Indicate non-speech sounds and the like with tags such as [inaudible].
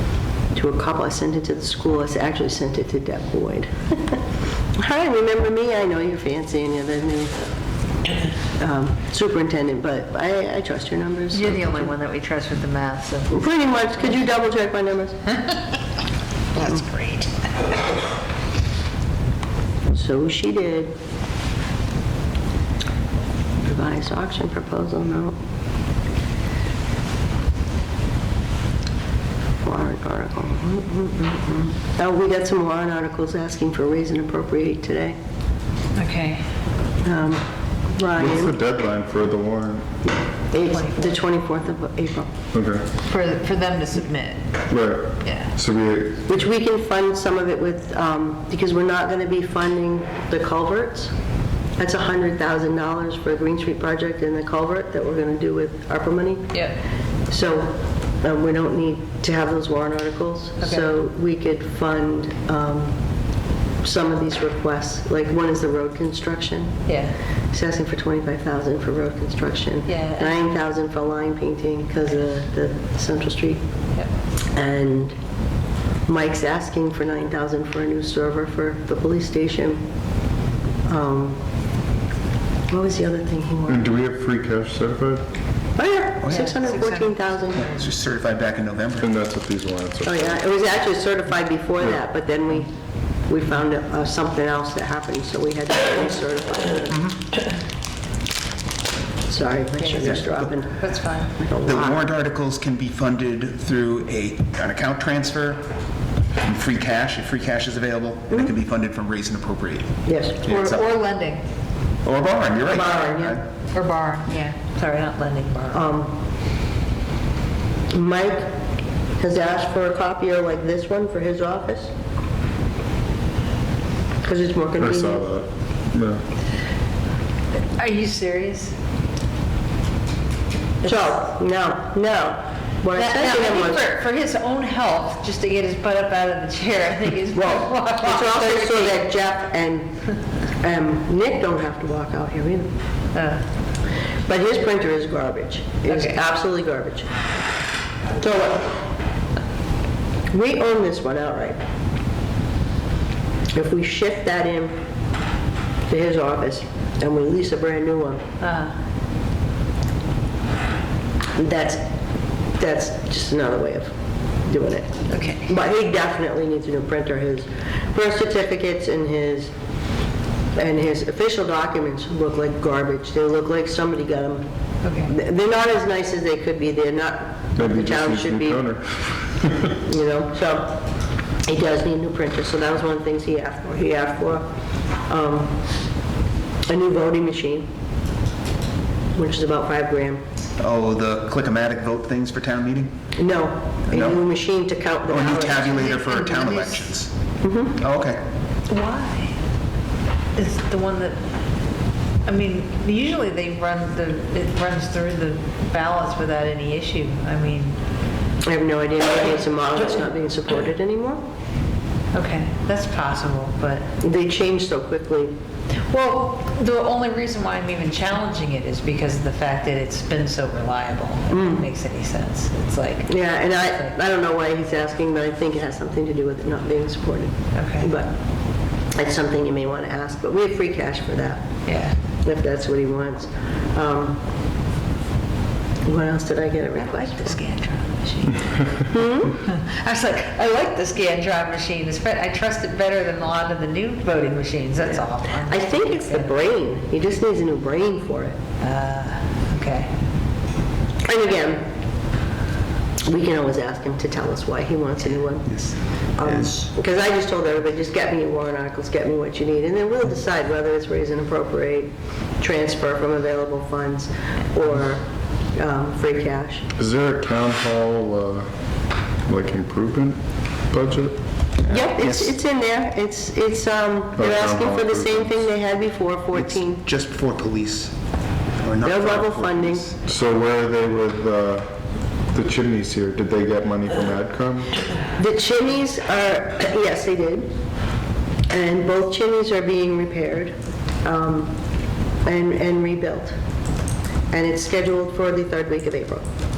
to a couple, I sent it to the school, I s- actually sent it to Deb Boyd. [laughs] Hi, remember me? I know you're fancy and you're the new um, superintendent, but I I trust your numbers. You're the only one that we trust with the math, so. Pretty much, could you double check my numbers? That's great. So she did. Revised auction proposal, no. Warrant article. Mm, mm, mm, mm. Oh, we got some warrant articles asking for raise and appropriate today. Okay. Um, What's the Ryan, deadline for the warrant? it's the 24th of April, Okay, For, for them to submit. right. Yeah. So we, which we can fund some of it with, um, because we're not going to be funding the culverts. That's $100,000 for a Green Street project and the culvert that we're going to do with ARPA money. Yep. So um, we don't need to have those warrant articles. So we could fund um, some of these requests, like one is the road construction. Yeah. It's asking for 25,000 for road construction. Yeah. 9,000 for line painting because of the Central Street. Yep. And Mike's asking for 9,000 for a new server for the police station. Um, What was the other thing he wanted? and do we have free cash certified? Oh, yeah, 614,000. It was just certified back in November. And that's what these warrants Oh, are. yeah, it was actually certified before that, but then we, we found uh, something else that happened, so we had to recertify Mm-hmm. it. Sorry, my sugar's dropping. That's fine. like a The lot. warrant articles can be funded through a, an account transfer, from free cash, if free cash is available, and it can be funded from raise and appropriate. Yes. Or, it's up. or lending, Or borrowing, you're right. Borrowing, yeah. or borrowing, yeah. Sorry, not lending, borrowing. Um, Mike has asked for a copier like this one for his office, because it's more I convenient. saw that. Yeah. Are you serious? So, no, no. What I Now- said now, to I him think was, for, for his own health, just to get his butt up out of the chair, I think is. well, [laughs] it's also so that Jeff and um, Nick don't have to walk out here either. Uh, But his printer is garbage. It is Okay. absolutely garbage. So, we own this one outright. If we shift that in to his office and we lease a brand new one, Uh. that's, that's just another way of doing it. Okay. But he definitely needs a new printer. His birth certificates and his, and his official documents look like garbage. They look like somebody got them. Okay. They're not as nice as they could be. They're not, Maybe the just town use should new be, toner. you know, so he does need a new printer. So that was one of the things he asked for. He asked for um, a new voting machine, which is about five grand. Oh, the click-o-matic vote things for town meeting? No, a No? new machine to count the Oh, Or a new ballots. tabulator for town elections? Mm-hmm. Oh, okay. Why? It's the one that, I mean, usually they run the, it runs through the ballots without any issue. I mean, I have no idea, maybe it's a model that's not being supported anymore. okay, that's possible, but, They change so quickly. well, the only reason why I'm even challenging it is because of the fact that it's been so reliable. If Mm. it makes any sense. It's like, Yeah, and I, I don't know why he's asking, but I think it has something to do with it not being supported. Okay. But it's something you may want to ask, but we have free cash for that, yeah. if that's what he wants. Um, What else did I get a I request? like the Scantron machine. Hmm? [laughs] I was like, I like the Scantron machine. It's, bet- I trust it better than a lot of the new voting machines, that's all. I think it's the brain, he just needs a new brain for it. Uh, Okay. And again, we can always ask him to tell us why he wants a new one. Yes. Because I just told everybody, just get me your warrant articles, get me what you need, and then we'll decide whether it's raise and appropriate, transfer from available funds, or um, free cash. Is there a town hall, uh, like improvement budget? Yep, it's, Yes. it's in there, it's, it's, um, they're Oh, asking for the same thing they had before, It's 14. Just for police. or not No for level police. funding. So where are they with, uh, the chimneys here? Did they get money from AdCom? The chimneys are, [coughs] yes, they did. And both chimneys are being repaired um, and and rebuilt. And it's scheduled for the third week of April